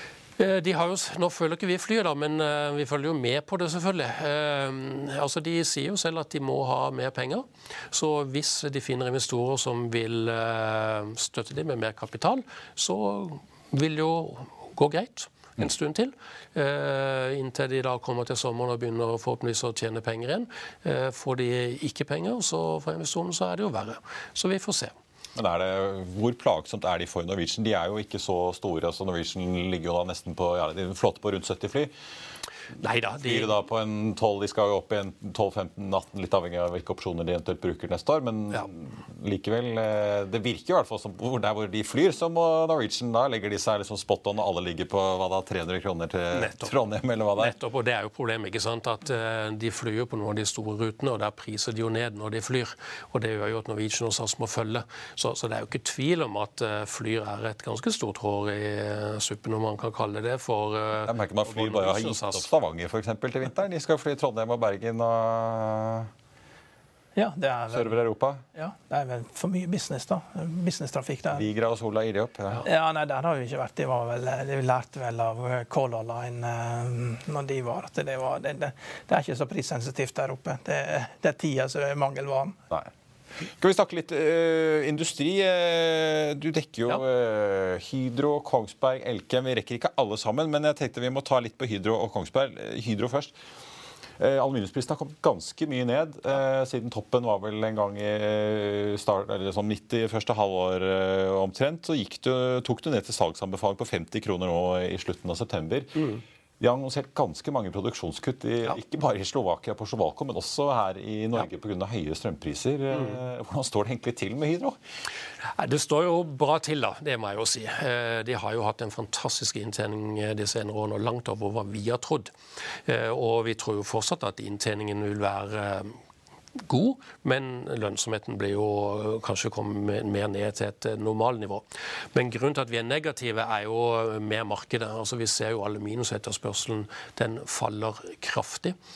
de har jo, nå følger ikke vi flyet, da, men vi følger jo med på det, selvfølgelig. Eh, altså, De sier jo selv at de må ha mer penger. Så hvis de finner investorer som vil eh, støtte dem med mer kapital, så vil jo gå greit en stund til. Uh, inntil de da kommer til sommeren og begynner forhåpentligvis å tjene penger igjen. Uh, får de ikke penger så fra investorene, så er det jo verre. Så vi får se. Men det, Hvor plagsomt er de for Norwegian? De er jo ikke så store. altså Norwegian ligger jo da nesten på ja, de flåte på rundt 70 fly. Neida, de... Flyr da på en 12, De skal jo opp i en 12-15-18, litt avhengig av hvilke opsjoner de eventuelt bruker neste år. Men ja. likevel eh, Det virker i hvert fall som der hvor de flyr, så må Norwegian da legger de seg liksom spot on, og alle ligger på hva da, 300 kroner til Nettopp. Trondheim, eller hva det er. Nettopp, og det er jo problemet. ikke sant, at uh, De flyr jo på noen av de store rutene, og der priser de jo ned når de flyr. og Det gjør jo at Norwegian og SAS må følge. Så, så det er jo ikke tvil om at uh, Flyr er et ganske stort hår i suppen, om man kan kalle det for Jeg merker man Flyr bare har gitt opp Stavanger for eksempel, til vinteren. De skal fly Trondheim og Bergen og ja, det er vel, Server Europa? Ja, det er vel for mye business, da. Businesstrafikk der. Vigra og Sola gir de opp? Ja. ja, nei, der har vi ikke vært. De, var vel, de lærte vel av Color Line uh, når de var at det, var, det, det, det, er ikke så prissensitivt der oppe. Det, det er tida som er mangelvaren. Nei. Skal vi snakke litt uh, industri? Uh, du dekker jo ja. uh, Hydro, Kongsberg, Elkem. Vi rekker ikke alle sammen, men jeg tenkte vi må ta litt på Hydro og Kongsberg. Hydro først. Uh, Aluminiumsprisen har kommet ganske mye ned. siden toppen var vel en gang i start, eller sånn midt i første halvår omtrent. Så du, tok du ned til salgsanbefaling på 50 kroner nå i slutten av september. Mm. De har annonsert ganske mange produksjonskutt, i, ja. ikke bare i Slovakia, på Slovakia, men også her i Norge ja. pga. høye strømpriser. Mm. Hvordan står det egentlig til med Hydro? Det står jo bra til, da. Det må jeg jo si. Eh, de har jo hatt en fantastisk inntjening eh, de senere årene, og langt over hva vi har trodd. Eh, og vi tror jo fortsatt at inntjeningen vil være god, men lønnsomheten blir jo øh, kanskje kommet mer ned til et øh, normalnivå. Men grunnen til at vi er negative, er jo øh, mer markedet. Altså Vi ser jo aluminiumsetterspørselen den faller kraftig.